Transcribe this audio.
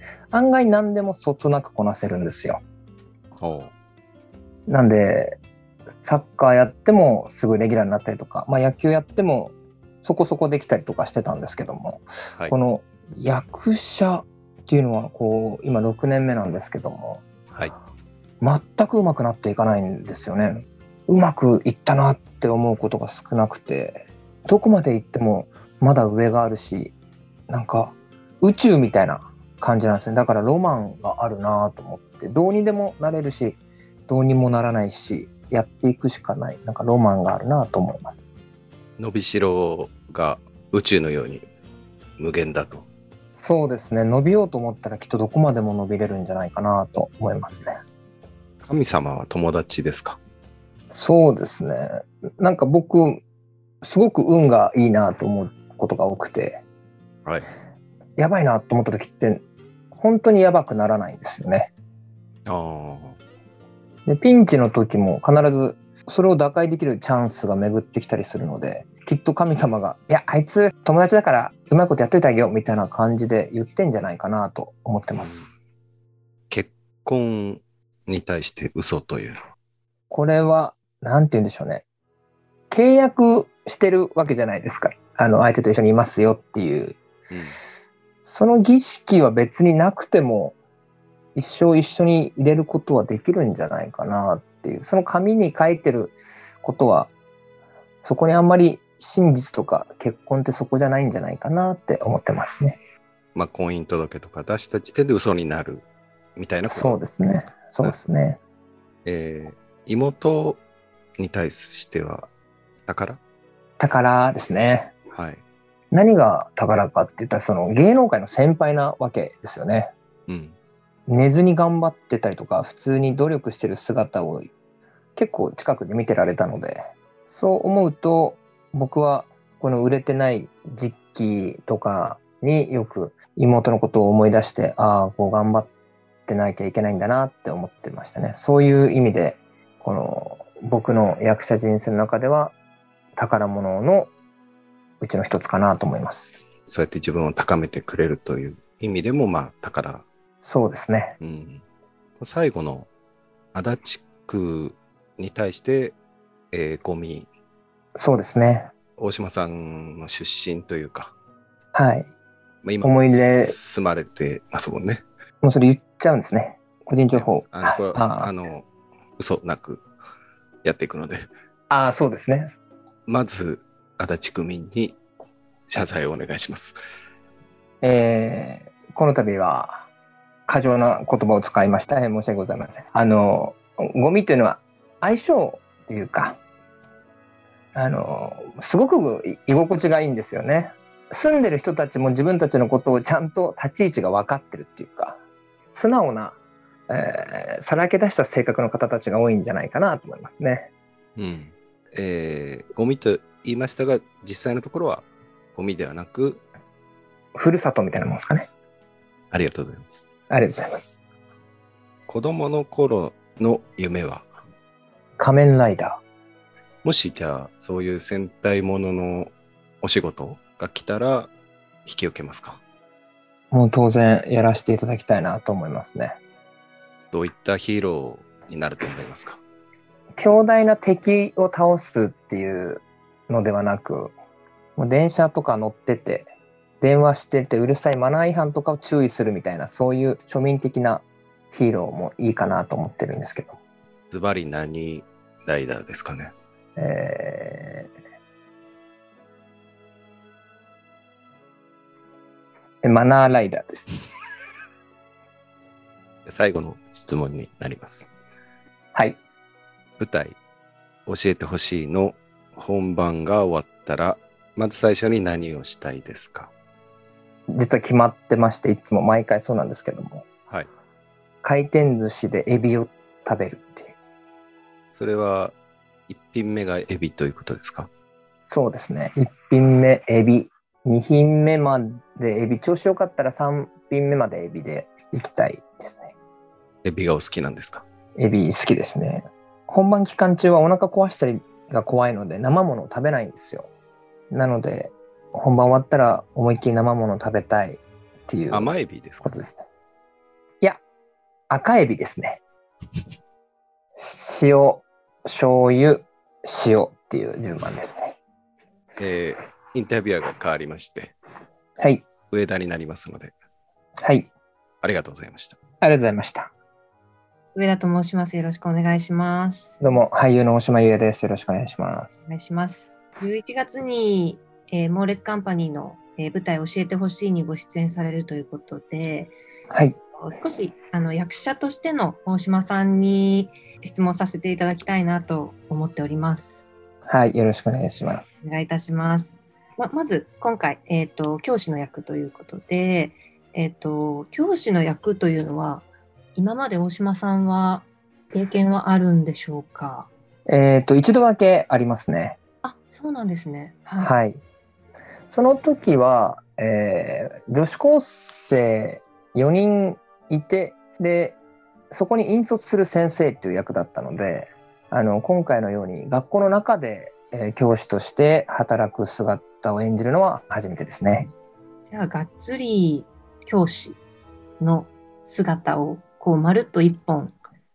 案外何でもそつなくこなせるんですよほなんでサッカーやってもすぐレギュラーになったりとか、まあ、野球やってもそこそこできたりとかしてたんですけども、うはいこ。の役者っていうのはこう今6年目なんですけどもはい。全くうまくなっていかないんですよねうまくいったなって思うことが少なくてどこまで行ってもまだ上があるしなんか宇宙みたいな感じなんですねだからロマンがあるなと思ってどうにでもなれるしどうにもならないしやっていくしかないなんかロマンがあるなと思います伸びしろが宇宙のように無限だと。そうですね伸びようと思ったらきっとどこまでも伸びれるんじゃないかなと思いますね神様は友達ですかそうですね。なんか僕、すごく運がいいなと思うことが多くて、はい。やばいなと思った時って、本当にやばくならないんですよね。ああ。で、ピンチの時も必ずそれを打開できるチャンスが巡ってきたりするので、きっと神様が、いや、あいつ友達だからうまいことやっといてあげようみたいな感じで言ってんじゃないかなと思ってます。結婚に対して嘘という。これは、なんて言うんでしょうね。契約してるわけじゃないですか。あの、相手と一緒にいますよっていうその儀式は別になくても一生一緒に入れることはできるんじゃないかなっていうその紙に書いてることはそこにあんまり真実とか結婚ってそこじゃないんじゃないかなって思ってますね。まあ、婚姻届とか出した時点で嘘になるみたいなことそうですね。そうですね。えー妹に対しては、宝宝ですね。はい。何が宝かって言ったらその芸能界の先輩なわけですよね。うん。寝ずに頑張ってたりとか普通に努力してる姿を結構近くで見てられたのでそう思うと僕はこの売れてない実機とかによく妹のことを思い出してああこう頑張ってなきゃいけないんだなって思ってましたねそういう意味でこの僕の役者人生の中では宝物のうちの一つかなと思いますそうやって自分を高めてくれるという意味でも、まあ、宝。そうですねうん。最後の、足立区に対して、えーゴミ、そうですね。大島さんの出身というか、はい。まあ、今思い出住まれてますもんね。もうそれ言っちゃうんですね。個人情報。あのこれああの嘘なくやっていくので、ああ、そうですね。まず足立区民に謝罪をお願いします。えーこの度は過剰な言葉を使いました。大変申し訳ございません。あの、ゴミというのは相性というか、あの、すごく居居心地がいいんですよね。住んでる人たちも自分たちのことをちゃんと立ち位置が分かってるっていうか、素直な、えーさらけ出した性格の方たちが多いんじゃないかなと思いますね。うんえーゴミと言いましたが、実際のところはゴミではなく、ふるさとみたいなもんですかね。ありがとうございます。ありがとうございます。子供の頃の夢は、仮面ライダもしじゃあそういう戦隊もののお仕事が来たら引き受けますかー。もう当然やらせていただきたいなと思いますね。どういったヒーローになると思いますか強大な敵を倒すっていうのではなくもう電車とか乗ってて電話しててうるさいマナー違反とかを注意するみたいなそういう庶民的なヒーローもいいかなと思ってるんですけど、ズバリ何ライダーですかねえーマナーライダーです。最後の質問になります。はい。舞台、教えてほしいの本番が終わったら、まず最初に何をしたいですか実は決まってましていつも毎回そうなんですけどもはい。回転寿司でエビを食べるっていうそれは、一品目がエビということですかそうですね。1品目、エビ。2品目までエビ。調子よかったら3品目までエビでいきたいですね。エビがお好きなんですかエビ好きですね。本番期間中はお腹壊したりが怖いので生ものを食べないんですよ。なので、本番終わったら思いっきり生ものを食べたいっていうこ甘エビですかとですね。いや、赤エビですね。塩、醤油、塩っていう順番ですね。えーインタビュアーが変わりまして、はい。上田になりますので、はい。ありがとうございました。ありがとうございました。上田と申します。よろしくお願いします。どうも、俳優の大島優也です。よろしくお願いしまおす願。いします。11月に、えー、猛烈カンパニーの、えー舞台教えてほしいにご出演されるということで、はい、少しあの役者としての大島さんに質問させていただきたいなと思っております。はい、よろしくお願いします。お願いいたします。ままず今回、えー、と教師の役ということで、えー、と教師の役というのは今まで大島さんは経験はあるんでしょうかえっ、と、一度だけありますね。あそうなんですね。はいはい。その時は、えー女子高生4人いて、で、そこに引率する先生っていう役だったので、あの、今回のように学校の中で、えー教師として働く姿を演じるのは初めてですね。じゃあがっつり教師の姿をこうまるっと一本